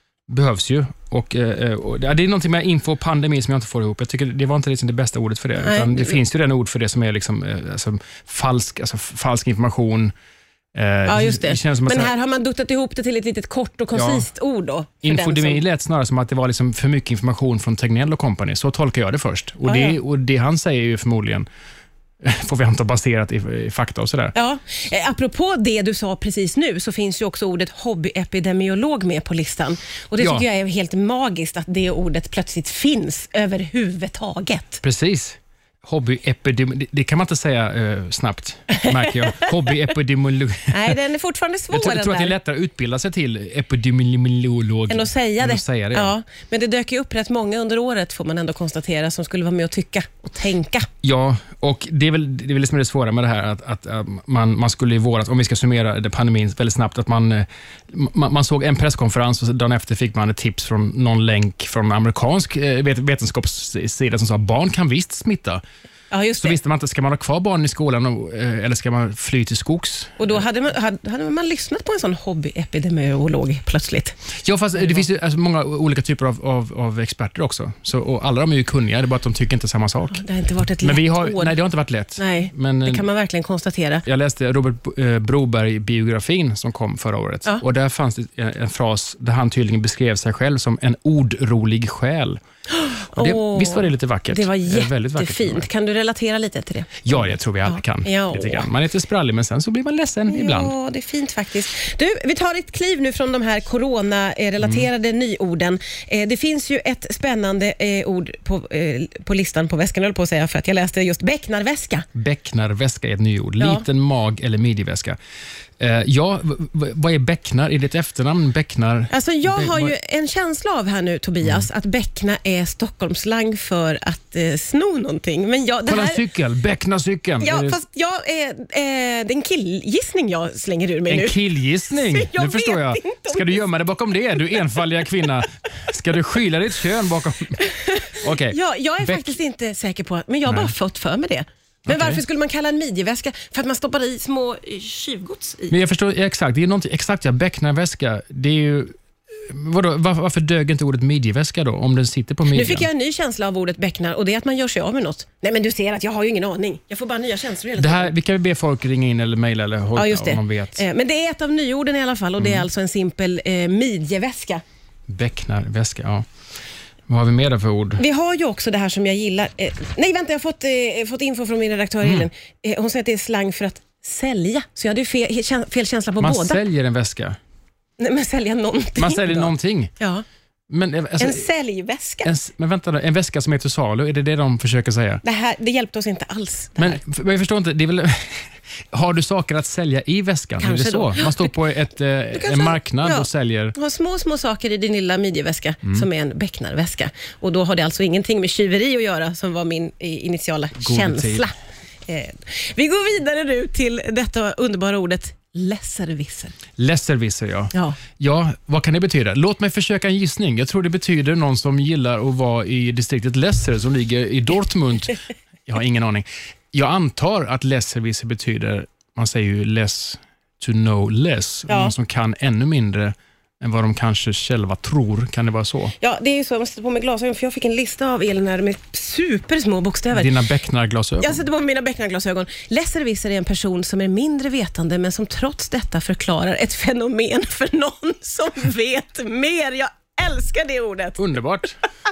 behövs ju. Och, eh, eh, och, ja, det är någonting med info och pandemi som jag inte får ihop. Jag tycker Det var inte liksom det bästa ordet för det. Nej. Utan det finns ju den ord för det som är liksom, eh, alltså, falsk, alltså, f- falsk information. Eh, Ja, just det. det känns som att Men så här- här har man duttat ihop det till ett litet kort och koncist ord då. för den Infodemi som- lät snarare som att det var liksom för mycket information från Tegnell och company. Så tolkar jag det först. Och, Ah, det, ja. och det han säger är ju förmodligen, får vi anta, baserat i, i fakta och sådär. Ja, eh, apropå det du sa precis nu så finns ju också ordet hobbyepidemiolog med på listan. Och Det Ja. tycker jag är helt magiskt att det ordet plötsligt finns överhuvudtaget. Precis. Hobbyepidemi... Det, det kan man inte säga eh, snabbt, märker jag. Hobbyepidemiolog... Nej, den är fortfarande svår Jag tror, den jag tror att det där. är lättare att utbilda sig till epidemiolog än att säga än det. Att säga det. Ja. Ja, men det dök ju upp rätt många under året får man ändå konstatera som skulle vara med och tycka och tänka. Ja, och det är väl det, är väl liksom det svåra med det här att, att eh, man, man skulle i våras, om vi ska summera det pandemin väldigt snabbt, att man, eh, man, man såg en presskonferens och så dagen efter fick man ett tips från någon länk från en amerikansk eh, vet- vetenskapssida som sa barn kan visst smitta. Ja, just Så det. visste man inte, ska man ha kvar barnen i skolan och, eh, eller ska man fly till skogs? Och då hade man, hade, hade man lyssnat på en sån hobbyepidemiolog plötsligt. Ja, fast det finns ju alltså, många olika typer av, av, av experter också. Så, och alla de är ju kunniga, det är bara att de tycker inte samma sak. Det har inte varit ett lätt Men vi har, år. nej, det har inte varit lätt. Nej, Men, det eh, kan man verkligen konstatera. Jag läste Robert Bo- eh, Broberg-biografin som kom förra året. Ja. Och Där fanns det en- en fras där han tydligen beskrev sig själv som en ordrolig själ. Och det, Åh. visst var det lite vackert? Det var Eh, väldigt vackert. jättefint. Kan du relatera lite till det? Ja, jag tror vi alla Ja. kan. Ja. Lite grann. Man är lite sprallig, men sen så blir man ledsen Mm, ibland. Ja, det är fint faktiskt. Du, vi tar ett kliv nu från de här coronarelaterade Mm. nyorden. Eh, det finns ju ett spännande eh, ord på, eh, på listan på väskan, jag höll på att säga, för att jag läste just becknarväska. Bäcknarväska är ett nyord. Ja. Liten mag eller midjeväska. Eh, ja, v- v- vad är bäcknar? Är det ett efternamn? Bäcknar? Alltså jag Bäck- har vad- Mm. ju en känsla av här nu Tobias, att beckna är Stockholmsslang för att eh, sno någonting. Men jag, det Kolla en här, cykel! Bäcknarcykeln! ja, Är det- fast jag, eh, eh, det är en killgissning jag slänger ur mig nu. En killgissning. Så jag nu förstår vet jag. inte om Ska du det- gömma dig bakom det, du enfaldiga kvinna? Ska du skylla ditt kön bakom... Okej. Ja, jag är Bäck- faktiskt inte säker på, men jag har bara Nej. fått för mig det. Men Okej. varför skulle man kalla en midjeväska för att man stoppar i små eh, tjuvgods i? Men jag förstår ja, exakt. Det är någonting, exakt ja, becknarväska. Det är ju Vadå, var, varför dög inte ordet midjeväska då, om den sitter på midjan? Nu fick jag en ny känsla av ordet becknar och det är att man gör sig av med något. Nej men du ser att jag har ju ingen aning. Jag får bara nya känslor hela det tiden. här, vi kan ju be folk ringa in eller mejla eller hojta Ja, just det. om de vet. Mm. Eh, Men det är ett av nyorden i alla fall och det är alltså en simpel eh, midjeväska. Becknarväska, ja. Vad har vi mer där för ord? Vi har ju också det här som jag gillar. Eh, nej, vänta, jag har fått, eh, fått info från min redaktör Mm. Elin. Eh, hon säger att det är slang för att sälja, så jag hade ju fel, he- kän- fel känsla på Man båda. säljer en väska. nej, men sälja någonting. Man säljer då. någonting. Ja, Men, eh, alltså, en säljväska. en, s- men vänta, nu, en väska som är till salu, är det det de försöker säga? Det, här, det hjälpte oss inte alls. Det Men, här. f- men jag förstår inte, det är väl, har du saker att sälja i väskan? är Kanske det så? då. Man står på ett, eh, kanske- en marknad ja. och säljer. Du har små, små saker i din lilla midjeväska som är en becknarväska. Och då har det alltså ingenting med tjuveri att göra, som var min eh, initiala känsla. Eh, vi går vidare nu till detta underbara ordet lesservisser. Lesservisser, ja. Ja. Ja, vad kan det betyda? Låt mig försöka en gissning. Jag tror det betyder någon som gillar att vara i distriktet Lesser som ligger i Dortmund. Jag har ingen aning. Jag antar att Lesservisser betyder, man säger ju less to know less, Ja. någon som kan ännu mindre än vad de kanske själva tror. Kan det vara så? Ja, det är ju så. Jag måste sätta på mig glasögon för jag fick en lista av Elin här med supersmå bokstäver. Dina becknarglasögon? Jag sätter på mig mina becknarglasögon. Lesservisser är en person som är mindre vetande men som trots detta förklarar ett fenomen för någon som vet mer. Jag älskar det ordet. Underbart.